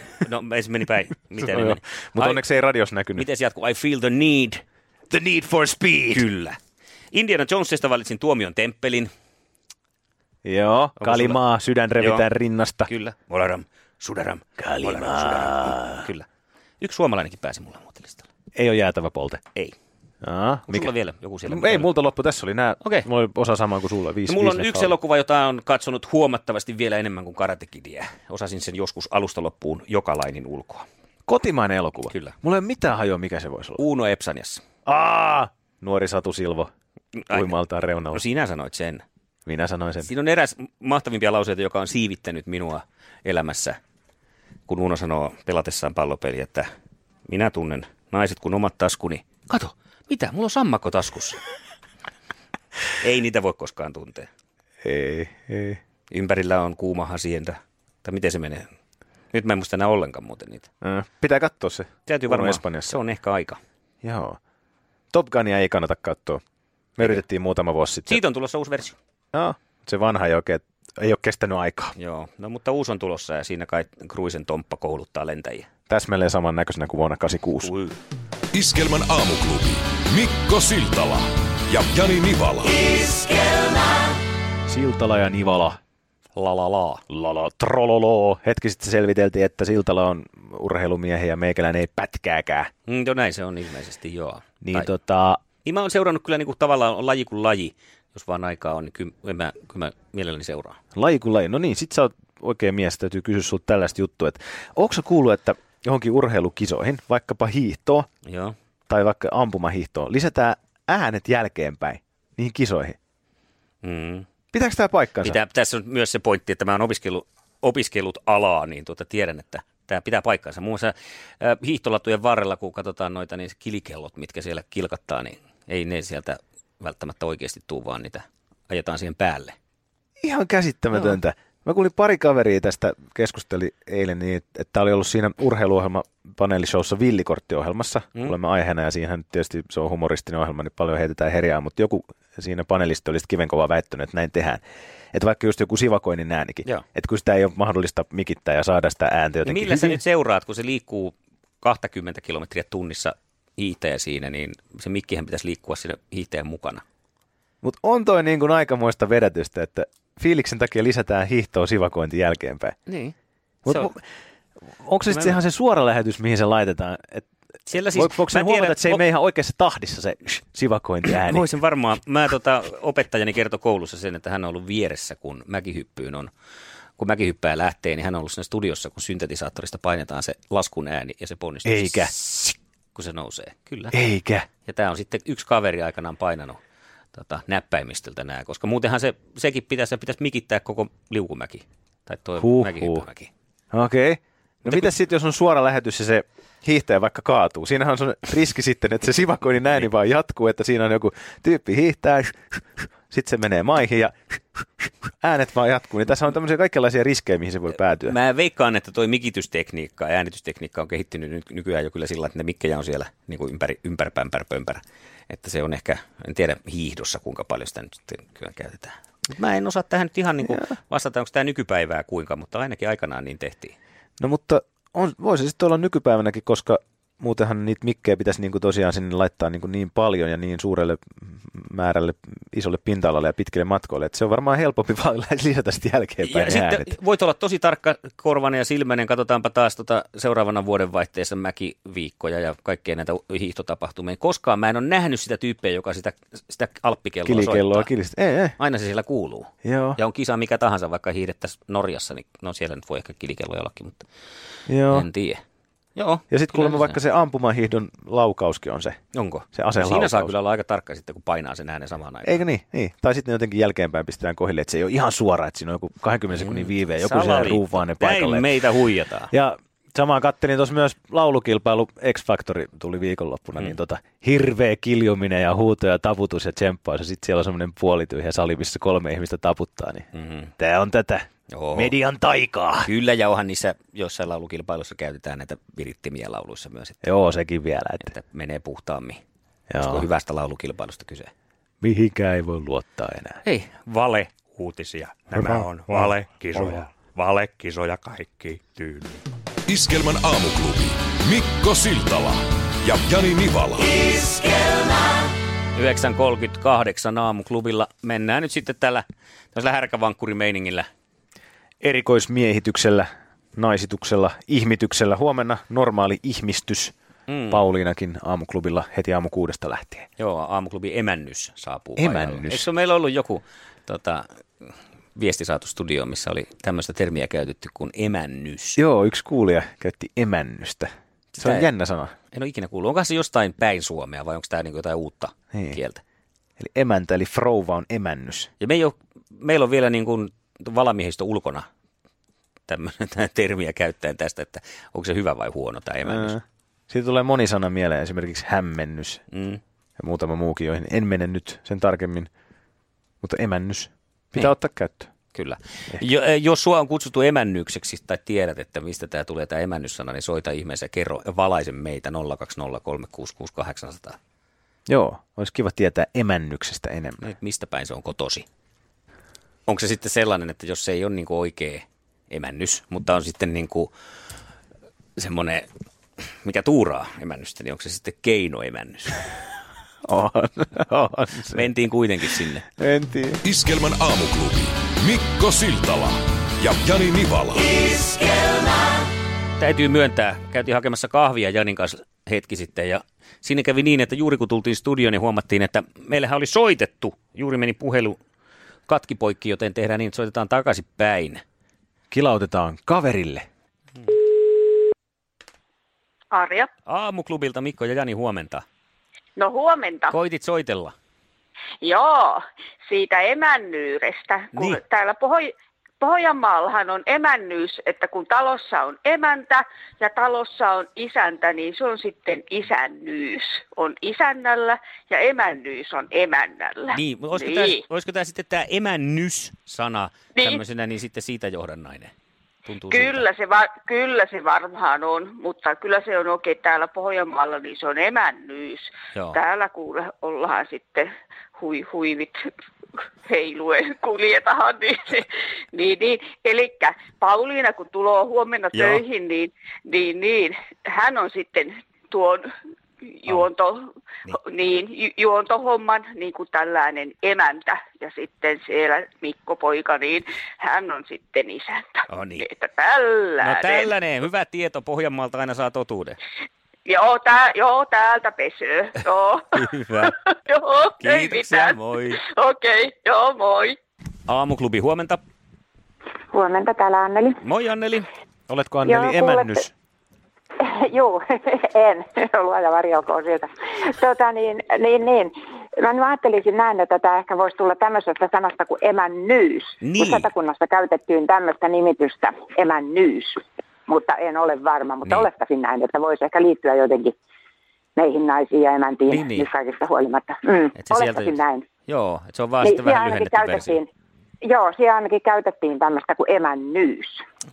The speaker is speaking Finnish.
No, se meni päin. Miten ne meni? Mutta Ai- onneksi ei radios näkynyt. Miten se jatkuu? I feel the need. The need for speed. Kyllä. Indiana Jonesista valitsin tuomion temppelin. Joo, kalimaa, sydän revitään Joo. rinnasta. Kyllä. Molaram, sudaram. Kalimaa. Sudaram. Kyllä. Yksi suomalainenkin pääsi mulle muuten listalle. Ei ole jäätävä polte. Ei. Aa, Mikä? Sulla vielä joku siellä? Mm, Ei, multa loppu. Tässä oli nämä. Okei. Mulla oli osa samaa kuin sulla. Viisi, No, mulla viisi on leffaa yksi oli. elokuva, jota on katsonut huomattavasti vielä enemmän kuin Karate Kidia. Osasin sen joskus alusta loppuun jokalainen ulkoa. Kotimainen elokuva. Kyllä. Mulla ei ole mitään hajoa, mikä se voisi olla. Uuno Epsaniassa. Aa! Nuori Satu Silvo. Aina. Uimaltaan No reunaus. sinä sanoit sen. Minä sanoin sen. Siinä on eräs mahtavimpia lauseita, joka on siivittänyt minua elämässä, kun Uno sanoo pelatessaan pallopeli, että minä tunnen naiset kuin omat taskuni. Kato, mitä? Mulla on sammakko taskussa. Ei niitä voi koskaan tuntea. Ei, ei. Ympärillä on kuuma hasienta. Tai miten se menee? Nyt mä en muista enää ollenkaan muuten niitä. Äh, Pitää katsoa se. Täytyy Kuulemma varmaan, Espanjassa. se on ehkä aika. Joo. Top Gunia ei kannata katsoa. Me yritettiin muutama vuosi sitten. Siitä on tulossa uusi versio. Joo, se vanha ei oikein, ei ole kestänyt aikaa. Joo, no mutta uusi on tulossa ja siinä kai Kruisen Tomppa kouluttaa lentäjiä. Täsmälleen saman näköisenä kuin vuonna 86. Ui. Iskelmän aamuklubi. Mikko Siltala ja Jani Nivala. Siltala ja Nivala. La la la. La la trololo. Hetki sitten selviteltiin, että Siltala on urheilumiehiä ja meikälän ei pätkääkään. Mm, joo, näin se on ilmeisesti, joo. Niin tota, Niin mä oon seurannut kyllä niin kuin tavallaan on laji kuin laji. Jos vaan aikaa on, niin kyllä en mä, kyllä mä mielelläni seuraan. laji kuin laji. No niin, sit sä oot oikein mies, täytyy kysyä sulta tällaista juttua, että onko sä kuullut, että johonkin urheilukisoihin, vaikkapa hiihtoon Joo. tai vaikka ampumahiihtoon, lisätään äänet jälkeenpäin niihin kisoihin. Mm. Pitääkö tämä paikkansa? Pitää, tässä on myös se pointti, että mä oon opiskellut, opiskellut alaa, niin tuota, tiedän, että tämä pitää paikkansa. Muun muassa äh, hiihtolatujen varrella, kun katsotaan noita, niin se kilikellot, mitkä siellä kilkattaa, niin ei ne sieltä välttämättä oikeasti tuu, vaan niitä ajetaan siihen päälle. Ihan käsittämätöntä. Joo. Mä kuulin pari kaveria tästä keskusteli eilen niin, että- että tämä oli ollut siinä urheiluohjelma paneelishowssa Villikorttiohjelmassa. Mm. Olemme aiheena ja siihen tietysti se on humoristinen ohjelma, niin paljon heitetään herjaa, mutta joku siinä panelisti oli kivenkova väittänyt, että näin tehdään. Että vaikka just joku sivakoinen äänikin, Joo. että kun sitä ei ole mahdollista mikittää ja saada sitä ääntä Niin jotenkin. millä sä hyvin. nyt seuraat, kun se liikkuu 20 kilometriä tunnissa hiihtäjä siinä, niin se mikkihän pitäisi liikkua siinä hiihtäjän mukana. Mutta on toi niin kuin aikamoista vedätystä, että fiiliksen takia lisätään hiihtoa sivakointi jälkeenpäin. Niin. Mut, Se on- on... Onko se sitten ihan se suora lähetys, mihin se laitetaan? Et Siellä Siis, siis, voiko sen mä huomata, tiedän- että se ei mene ihan oikeassa tahdissa se sh, sivakointi ääni? Voisin varmaan. Mä tota, opettajani kertoi koulussa sen, että hän on ollut vieressä, kun mäkihyppyyn on, kun mäkihyppää lähtee, niin hän on ollut siinä studiossa, kun syntetisaattorista painetaan se laskun ääni ja se ponnistuu. Eikä. Kun se nousee. Kyllä. Eikä. Ja tämä on sitten yksi kaveri aikanaan painanut tota, näppäimistöltä nämä, koska muutenhan se, sekin pitäisi, se pitäisi mikittää koko liukumäki. Tai tuo Huh, huh, huh. mäkihyppymäki. Okei. Okay. No mitä sitten, jos on suora lähetys ja se hiihtäjä vaikka kaatuu? Siinähän on se riski sitten, että se sivakoinnin ääni vaan jatkuu, että siinä on joku tyyppi hiihtää, sh, sh, sh, sitten se menee maihin ja sh, sh, sh, äänet vaan jatkuu. Niin tässä on tämmöisiä kaikenlaisia riskejä, mihin se voi päätyä. Mä veikkaan, että toi mikitystekniikka ja äänitystekniikka on kehittynyt nyt nykyään jo kyllä sillä, että ne mikkejä on siellä niin kuin ympäri, ympäri, pämpär, pömpär. Että se on ehkä, en tiedä hiihdossa kuinka paljon sitä nyt sitten kyllä käytetään. Mut mä en osaa tähän nyt ihan niin kuin vastata, onko tämä nykypäivää kuinka, mutta ainakin aikanaan niin tehtiin. No mutta on, voi se sitten olla nykypäivänäkin, koska muutenhan niitä mikkejä pitäisi niin kuin tosiaan sinne laittaa niin, kuin niin paljon ja niin suurelle määrälle, isolle pinta-alalle ja pitkille matkoille, että se on varmaan helpompi vaan lisätä sitten jälkeenpäin Ja ja sitten äänet. voit olla tosi tarkka korvanen ja silmäinen. Katsotaanpa taas tota seuraavana vuodenvaihteessa mäkiviikkoja ja kaikkea näitä hiihtotapahtumia. Koskaan mä en ole nähnyt sitä tyyppiä, joka sitä, sitä alppikelloa Kilikelloa soittaa. kilistä. Ei, ei. Aina se siellä kuuluu. Joo, Ja on kisa mikä tahansa, vaikka hiihdettäisiin Norjassa, niin no siellä nyt voi ehkä kilikello jollakin, mutta no. joo. en tiedä. Joo. Ja sitten kyllä kuulemma se- vaikka se ampumahiihdon laukauskin on se. Onko? se aseen Siinä saa laukaus. kyllä olla aika tarkka sitten, kun painaa sen äänen samaan aikaan. Eikö niin? niin. Tai sitten ne jotenkin jälkeenpäin pistetään kohille, että se ei ole ihan suora, että siinä on joku 20 sekunnin viive ja joku siellä Salaliitto. ruuvaa ne Näin paikalle. meitä huijataan. Ja samaan kattelin tuossa myös laulukilpailu X Factory tuli viikonloppuna, mm. niin tota, hirveä kiljuminen ja huuto ja taputus ja tsemppaus. Ja sitten siellä on semmoinen puolityhjä sali, missä kolme ihmistä taputtaa, niin mm-hmm. tämä on tätä Joo. median taikaa. Kyllä, ja onhan niissä joissain laulukilpailuissa käytetään näitä virittimiä lauluissa myös, että, Joo, sekin vielä, että että menee puhtaammin. Joo. Olisiko hyvästä laulukilpailusta kyse? mihinkään ei voi luottaa enää. Ei. Vale uutisia. Nämä on vale kisoja. Vale kisoja kaikki tyyli. Iskelmän aamuklubi. Mikko Siltala ja Jani Nivala. 9.38 aamuklubilla. Mennään nyt sitten tällä, tällaisella härkävankkurimeiningillä. Erikoismiehityksellä, naisituksella, ihmityksellä. Huomenna normaali ihmistys. Mm. Pauliinakin aamuklubilla heti aamu kuudesta lähtien. Joo, aamuklubi Emännys saapuu. Emännys. paikalle. Eikö se ole meillä ollut joku tota, viesti saatu studioon, missä oli tämmöistä termiä käytetty kuin emännys? Joo, yksi kuulija käytti emännystä. Se Sitä on ei- jännä sana. En ole ikinä kuullut. Onko se jostain päin Suomea vai onko tämä niinku jotain uutta Niin. kieltä? Eli emäntä, eli frouva on emännys. Ja me ei ole, meillä on vielä niin kuin valamiehistö ulkona tämmöinen termiä käyttäen tästä, että onko se hyvä vai huono tämä emännys. Ää, Siitä tulee moni sana mieleen, esimerkiksi hämmennys Mm. ja muutama muukin, joihin en mene nyt sen tarkemmin. Mutta emännys pitää Niin. ottaa käyttöön. Kyllä. Jo, eh, jos sua on kutsuttu emännykseksi tai tiedät, että mistä tämä tulee tämä emännyssana, niin soita ihmeessä ja kerro ja valaise meitä 020366800. Joo, olisi kiva tietää emännyksestä enemmän. No Nyt mistä päin se on kotosi? Onko se sitten sellainen, että jos se ei ole niin kuin oikea emännys, mutta on sitten niin kuin semmoinen, mikä tuuraa emännystä, niin onko se sitten keinoemännys? On, on se. Mentiin kuitenkin sinne. En tiedä. Iskelmän aamuklubi. Mikko Siltala ja Jani Nivala. Täytyy myöntää, käytiin hakemassa kahvia Janin kanssa hetki sitten ja siinä kävi niin, että juuri kun tultiin studioon, niin huomattiin, että meillähän oli soitettu. Juuri meni puhelu katkipoikki, joten tehdään niin, että soitetaan takaisinpäin. Kilautetaan kaverille. Arja. Aamuklubilta Mikko ja Jani huomenta. No huomenta. Ko- Koitit soitella. Joo, siitä emännyydestä. Kun Niin. niin. täällä Pohjo- Pohjanmaallahan on emännyys, että kun talossa on emäntä ja talossa on isäntä, niin se on sitten isännyys. On isännällä ja emännyys on emännällä. Niin, mutta olisiko, niin. niin. Tämä, olisiko tämä sitten tämä emännys-sana niin. Niin. tämmöisenä, niin sitten siitä johdannainen? Tuntuu siltä. Kyllä se, va- kyllä se varmaan on, mutta kyllä se on oikein täällä Pohjanmaalla, niin se on emännyys. Joo. Täällä kuule ollaan sitten hui, huivit heiluen kuljetahan. Niin, niin, niin. Eli Pauliina kun tulee huomenna Joo. Joo. töihin, niin, niin, niin hän on sitten tuon juonto, Oh. niin. Niin, ju- juontohomman niin kuin tällainen emäntä ja sitten siellä Mikko poika, niin hän on sitten isäntä. Oh, niin. Että tällainen. No tällainen, hyvä tieto, Pohjanmaalta aina saa totuuden. Joo, tää, joo, täältä pesöö. Joo. Hyvä. joo, ei Kiitoksia, mitään. moi. Okei, okay, joo, moi. Aamuklubi, huomenta. Huomenta täällä Anneli. Moi Anneli. Oletko Anneli Joo, emännys? Juu, en ollut aina varjelkoon siltä. Tota, niin, niin, niin. Mä nyt ajattelisin näin, että tämä ehkä voisi tulla tämmöisestä sanasta kuin emännyys. Niin. Kun satakunnassa käytettiin tämmöistä nimitystä emännyys, mutta en ole varma, mutta Niin. niin. olettaisin näin, että voisi ehkä liittyä jotenkin meihin naisiin ja emäntiin Niin, niin. nyt kaikista huolimatta. Mm, Et se sieltä- olettaisin näin. Joo, et se on vaan niin, sitten vähän lyhennetty versio. käytettiin, joo, siellä ainakin käytettiin tämmöistä kuin emännyys.